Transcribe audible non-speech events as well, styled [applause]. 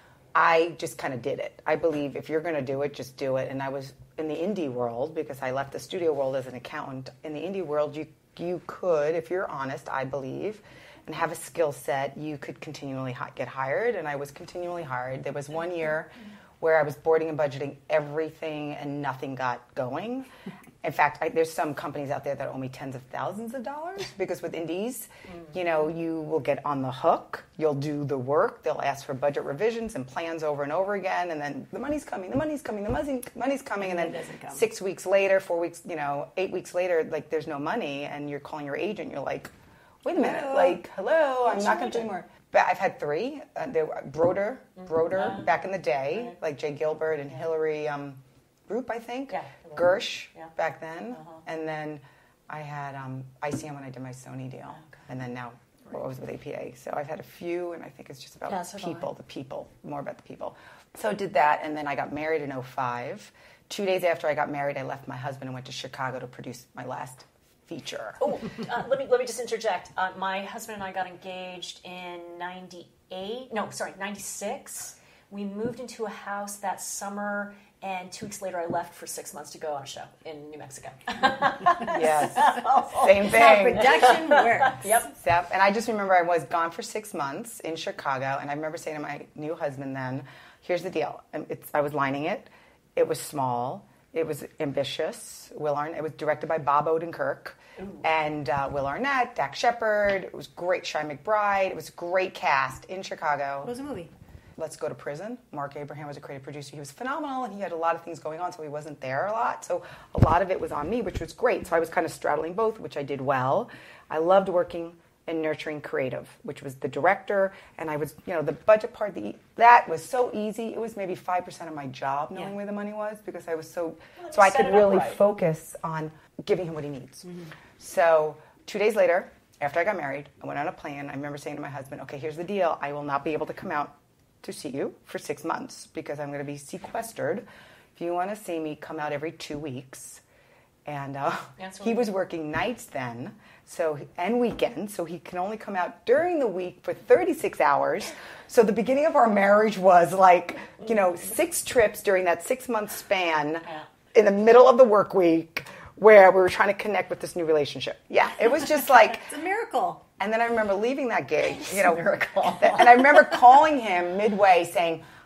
I just kind of did it. I believe if you're going to do it, just do it. And I was in the indie world because I left the studio world as an accountant. In the indie world, you you could, if you're honest, I believe, and have a skill set, you could continually hi- get hired. And I was continually hired. There was one year where I was boarding and budgeting everything and nothing got going. In fact, I, there's some companies out there that owe me tens of thousands of dollars because with indies, you know, you will get on the hook, you'll do the work, they'll ask for budget revisions and plans over and over again, and then the money's coming, the money's coming, the money, money's coming, and And then it doesn't come. six weeks later, four weeks, you know, eight weeks later, like there's no money, and you're calling your agent, you're like, wait a minute, Hello. like, hello, I'm not going to do more. But I've had three. Uh, there were Broder, Broder, back in the day, Right. like Jay Gilbert and Hillary um, Group, I think. Yeah. Gersh Yeah. back then, Uh-huh. and then I had um, ICM when I did my Sony deal, Okay. and then now what was with APA. So I've had a few, and I think it's just about Yeah, so people, the people, more about the people. So I did that, and then I got married in 05. Two days after I got married, I left my husband and went to Chicago to produce my last feature. Oh, uh, let me let me just interject. Uh, my husband and I got engaged in '98. No, sorry, '96. We moved into a house that summer, and two weeks later, I left for six months to go on a show in New Mexico. [laughs] Yes, [laughs] same thing. production [laughs] works. yep. Yep. And I just remember I was gone for six months in Chicago, and I remember saying to my new husband then, "Here's the deal." It's, I was lining it. It was small. It was ambitious. Will Arnett. It was directed by Bob Odenkirk, and uh, Will Arnett, Dax Shepard. It was great. Chi McBride. It was a great cast in Chicago. What was the movie? Let's Go to Prison. Marc Abraham was a creative producer. He was phenomenal, and he had a lot of things going on, so he wasn't there a lot. So a lot of it was on me, which was great. So I was kind of straddling both, which I did well. I loved working and nurturing creative, which was the director, and I was, you know, the budget part. The, that was so easy. It was maybe five percent of my job knowing Yeah. where the money was because I was so. Well, so I could really right. focus on giving him what he needs. So two days later, after I got married, I went on a plane. I remember saying to my husband, "Okay, here's the deal. I will not be able to come out to see you for six months because I'm going to be sequestered. If you want to see me, come out every two weeks." And uh, he was working nights then, so and weekends, so he can only come out during the week for 36 hours. So the beginning of our marriage was like, you know, six trips during that six month span in the middle of the work week where we were trying to connect with this new relationship. Yeah, it was just like [laughs] It's a miracle. and then I remember leaving that gig, [laughs] you know, miracle [laughs] and I remember calling him midway saying,